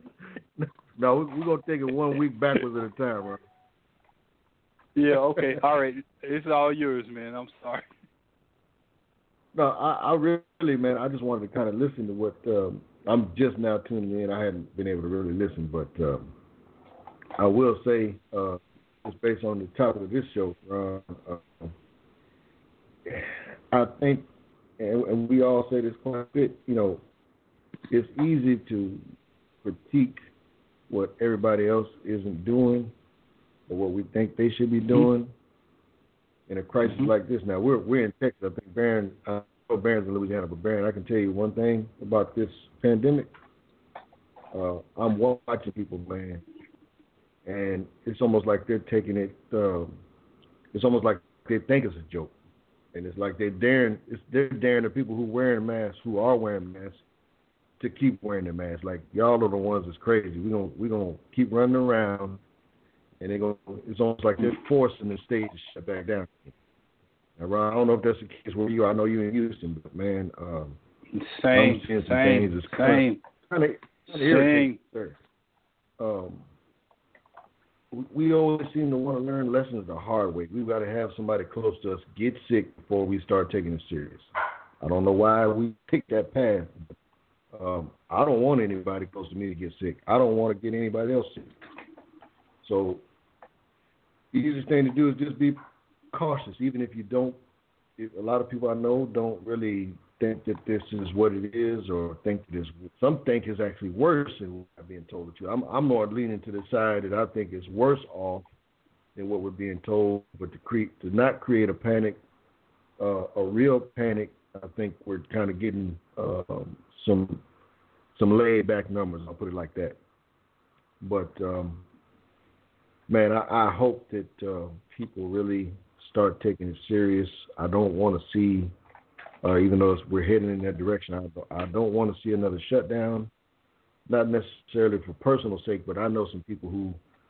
no, we're gonna take it one week backwards at a time, right? Yeah. Okay. All right. It's all yours, man. I'm sorry. No, I, I really, man, I just wanted to kind of listen to what um, I'm just now tuning in. I hadn't been able to really listen, but um, I will say, uh, just based on the topic of this show, uh, uh, I think, and, and we all say this quite a bit, you know, it's easy to critique what everybody else isn't doing or what we think they should be Mm-hmm. In a crisis Mhm. like this. Now we're we're in Texas. I think Baron, uh, know Baron's in Louisiana, but Baron, I can tell you one thing about this pandemic. Uh, I'm watching people, man, and it's almost like they're taking it. Um, it's almost like they think it's a joke, and it's like they're daring. It's they're daring the people who wearing masks, who are wearing masks, to keep wearing their masks. Like y'all are the ones that's crazy. We gonna we gonna keep running around, and they going It's almost like they're forcing the state to shut back down. Now, Ron, I don't know if that's the case where you. are. I know you in Houston, but man, um, Same, I'm seeing some same, same, kind of same. sir. Um, we- we always seem to want to learn lessons the hard way. We've got to have somebody close to us get sick before we start taking it serious. I don't know why we picked that path. Um, I don't want anybody close to me to get sick. I don't want to get anybody else sick. So the easiest thing to do is just be cautious, even if you don't. If a lot of people I know don't really think that this is what it is, or think that it's some think it's actually worse than what I'm being told the truth. I'm I'm more leaning to the side that I think it's worse off than what we're being told. But to create to not create a panic, uh, a real panic, I think we're kind of getting uh, some some laid back numbers. I'll put it like that. But um, man, I, I hope that uh, people really start taking it serious. I don't want to see, uh, even though it's, we're heading in that direction, I, don't- I don't want to see another shutdown. Not necessarily for personal sake, but I know some people who